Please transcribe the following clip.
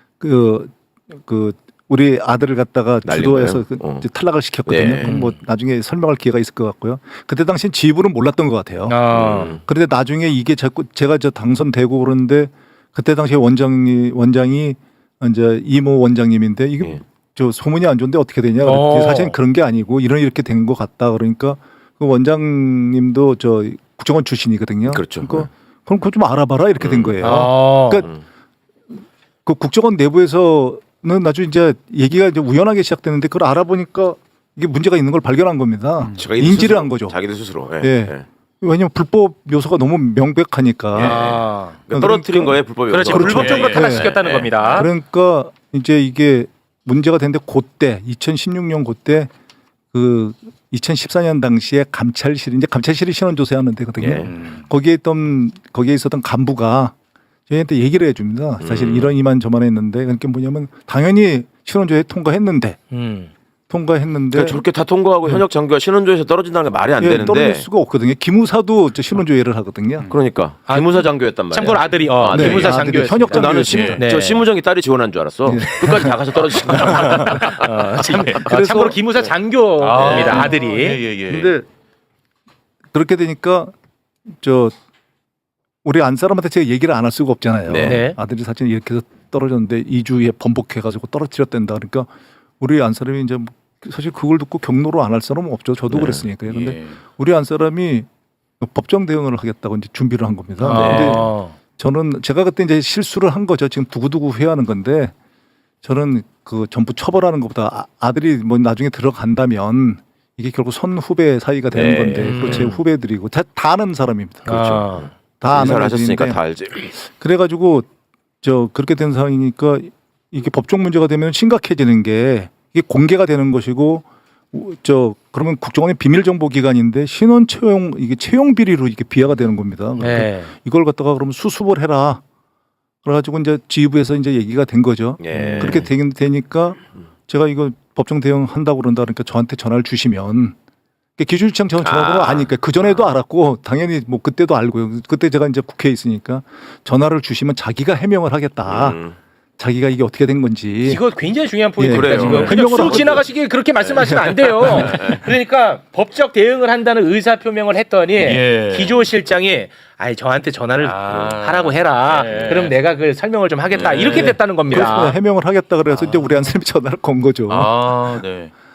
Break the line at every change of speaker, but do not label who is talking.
그그 우리 아들을 갖다가 주도해서? 그
어.
탈락을 시켰거든요.
네.
그럼 뭐 나중에 설명할 기회가 있을 것 같고요. 그때 당시엔 지휘부는 몰랐던 것 같아요.
아.
음.
그런데 나중에 이게 자꾸 제가 저 당선되고 그러는데 그때 당시에 원장이 원장이 이제 이모 원장님인데 이게
예.
저 소문이 안 좋은데 어떻게 되냐?
어.
그랬더니 사실은 그런 게 아니고 이런 이렇게 된 것 같다 그러니까 그 원장님도 저 국정원 출신이거든요.
그렇죠.
그러니까 그럼 그거 좀 알아봐라 이렇게 된
음.
거예요.
아.
그러니까 그 국정원 내부에서는 나중에 이제 얘기가 이제 우연하게 시작되는데 그걸 알아보니까 이게 문제가 있는 걸 발견한 겁니다.
자기들
인지를
스스로,
한 거죠.
자기들 스스로. 예.
예.
예.
왜냐면 불법 요소가 너무 명백하니까.
아.
그러니까 떨어뜨린 거예요 불법이.
그렇지
그렇죠.
불법 정보
예, 예.
탈락시켰다는
네.
겁니다.
그러니까 이제 이게 문제가 됐는데 그때 2016년 그때 그 2014년 당시에 감찰실 이제 감찰실이 신원 조사하는 데거든요.
예.
음.
거기에 있던 거기에 있었던 간부가 저희한테 얘기를 해줍니다. 사실
음.
이런 이만 저만 했는데 그러니까 뭐냐면 당연히 신원 조회 통과했는데
음.
통과했는데
그러니까 저렇게 다 통과하고 현역 장교가 신원조에서 떨어진다는 게 말이 안
예,
되는데.
떨어질 수가 없거든요. 기무사도 저 신원 조회를 하거든요.
그러니까
아,
기무사 장교였단 말이야.
참고로 아들이 어,
아, 네.
기무사
아들이
장교였습니다.
현역 장교.
나는 심.
네.
저 심우정이 딸이 지원한 줄 알았어. 끝까지 다 가서 떨어지신 거야.
어, 참, 어,
그래서-
참고로 기무사 장교입니다. 아, 들이
예, 예, 예.
근데 그렇게 되니까 저 우리 안 사람한테 제가 얘기를 안 할 수가 없잖아요.
네.
네.
아들이 사실 이렇게 해서 떨어졌는데 2주에 번복해가지고 떨어뜨렸댄다. 그러니까 우리 안 사람이 이제 뭐 사실 그걸 듣고 경로로 안 할 사람은 없죠. 저도
네.
그랬으니까요. 근데
예.
우리 안 사람이 법정 대응을 하겠다고 이제 준비를 한 겁니다.
아.
근데 저는 제가 그때 이제 실수를 한 거죠. 지금 두고두고 후회하는 건데 저는 그 전부 처벌하는 것보다 아, 들이 뭐 나중에 들어간다면 이게 결국 선 후배 사이가 되는
네.
건데 그거 제
음.
후배들이고 다, 다 아는 사람입니다.
그렇죠.
아.
다 아는
하셨으니까
애들인데
다 알지.
그래가지고 저 그렇게 된 상황이니까 이게 법적 문제가 되면 심각해지는 게 이게 공개가 되는 것이고 우- 저 그러면 국정원의 비밀 정보 기관인데 신원 채용 이게 채용 비리로 이게 비하가 되는 겁니다. 그러니까
네.
이걸 갖다가 그러면 수습을 해라. 그래가지고 이제 지휘부에서 이제 얘기가 된 거죠.
예.
그렇게 되긴 되니까 제가 이거 법정 대응 한다고 그런다 그러니까 저한테 전화를 주시면 기준시장 전 전화번호
아.
아니까 그 전에도 알았고 당연히 뭐 그때도 알고요. 그때 제가 이제 국회에 있으니까 전화를 주시면 자기가 해명을 하겠다.
음.
자기가 이게 어떻게 된 건지.
이거 굉장히 중요한 포인트입니다.
예.
그래요.
지금 그냥
해명을
쑥
하고
지나가시게 그렇게 말씀하시면 안 돼요. 그러니까 법적 대응을 한다는 의사 표명을 했더니
예.
기조 실장이 아이 저한테 전화를
아.
하라고 해라.
예.
그럼 내가 그 설명을 좀 하겠다.
예.
이렇게 됐다는
그래서
겁니다.
해명을 하겠다 그래서 이제 우리 한 사람이 전화를 건 거죠.
아, 네.